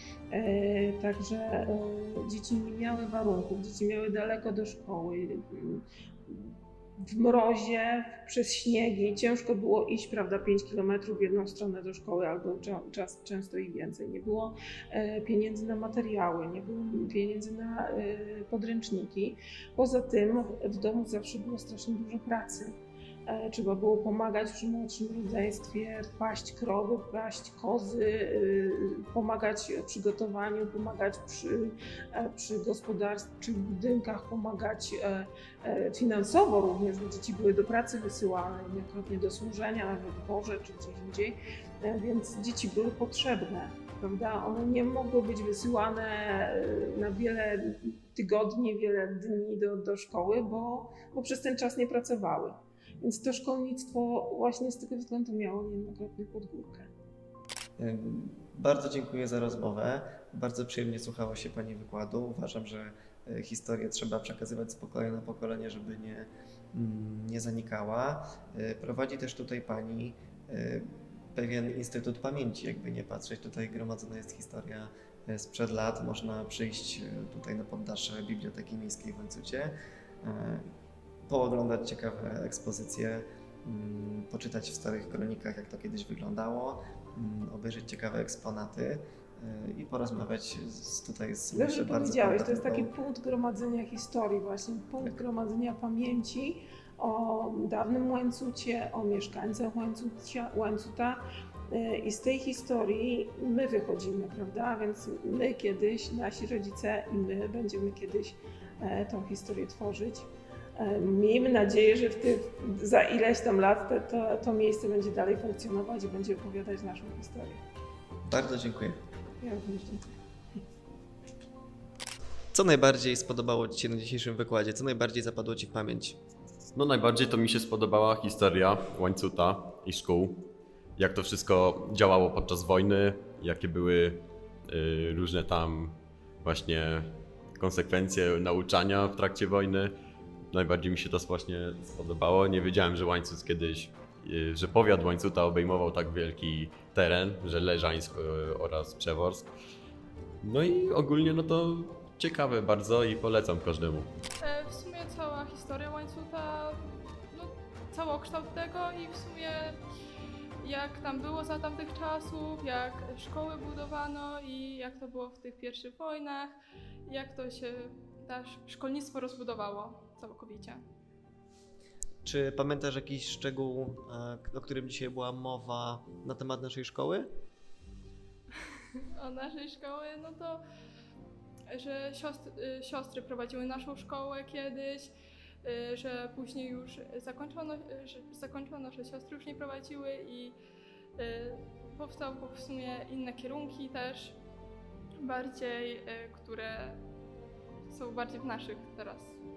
E, Także e, dzieci nie miały warunków, dzieci miały daleko do szkoły. W mrozie, przez śniegi, ciężko było iść, prawda, 5 kilometrów w jedną stronę do szkoły, albo cza- czas często i więcej. Nie było e, pieniędzy na materiały, nie było pieniędzy na e, podręczniki. Poza tym w domu zawsze było strasznie dużo pracy. E, Trzeba było pomagać przy młodszym rodzeństwie, paść krowy, paść kozy, pomagać w przygotowaniu, pomagać przy, e, przy gospodarczych budynkach, pomagać e, finansowo również, bo dzieci były do pracy wysyłane, niejednokrotnie do służenia, nawet w dworze czy gdzieś indziej, więc dzieci były potrzebne. Prawda? One nie mogły być wysyłane na wiele tygodni, wiele dni do, do szkoły, bo, bo przez ten czas nie pracowały. Więc to szkolnictwo właśnie z tego względu miało niejednokrotnie podgórkę. Bardzo dziękuję za rozmowę. Bardzo przyjemnie słuchało się Pani wykładu. Uważam, że y, historię trzeba przekazywać z pokolenia na pokolenie, żeby nie, mm, nie zanikała. Y, Prowadzi też tutaj Pani y, pewien Instytut Pamięci, jakby nie patrzeć. Tutaj gromadzona jest historia sprzed lat. Można przyjść tutaj na poddasze Biblioteki Miejskiej w Łańcucie, pooglądać ciekawe ekspozycje, mm, poczytać w starych kronikach, jak to kiedyś wyglądało mm, obejrzeć ciekawe eksponaty y, i porozmawiać z, tutaj z Dobrze powiedziałeś, to jest taki punkt gromadzenia historii właśnie, punkt Tak. gromadzenia pamięci o dawnym łańcucie, o mieszkańcach łańcucia, łańcuta y, i z tej historii my wychodzimy, prawda? Więc my kiedyś, nasi rodzice i my będziemy kiedyś e, tą historię tworzyć. E, Miejmy nadzieję, że w tych, za ileś tam lat to, to, to miejsce będzie dalej funkcjonować i będzie opowiadać naszą historię. Bardzo dziękuję. Ja również dziękuję. Co najbardziej spodobało Ci się na dzisiejszym wykładzie? Co najbardziej zapadło Ci w pamięć? No najbardziej to mi się spodobała historia łańcuta i szkół. Jak to wszystko działało podczas wojny, jakie były y, różne tam właśnie konsekwencje nauczania w trakcie wojny. Najbardziej mi się to właśnie spodobało. Nie wiedziałem, że łańcut kiedyś, y, że powiat łańcuta obejmował tak wielki teren, że Leżańsk y, oraz Przeworsk. No i ogólnie no to ciekawe bardzo i polecam każdemu. E, W sumie cała historia łańcucha, no, całokształt tego i w sumie jak tam było za tamtych czasów, jak szkoły budowano i jak to było w tych pierwszych wojnach, jak to się też szkolnictwo rozbudowało całkowicie. Czy pamiętasz jakiś szczegół, e, o którym dzisiaj była mowa na temat naszej szkoły? O naszej szkoły, no to że siostry, siostry prowadziły naszą szkołę kiedyś, y, że później już zakończono, y, że zakończono, że siostry już nie prowadziły i y, powstały w sumie inne kierunki też. bardziej, które są bardziej w naszych teraz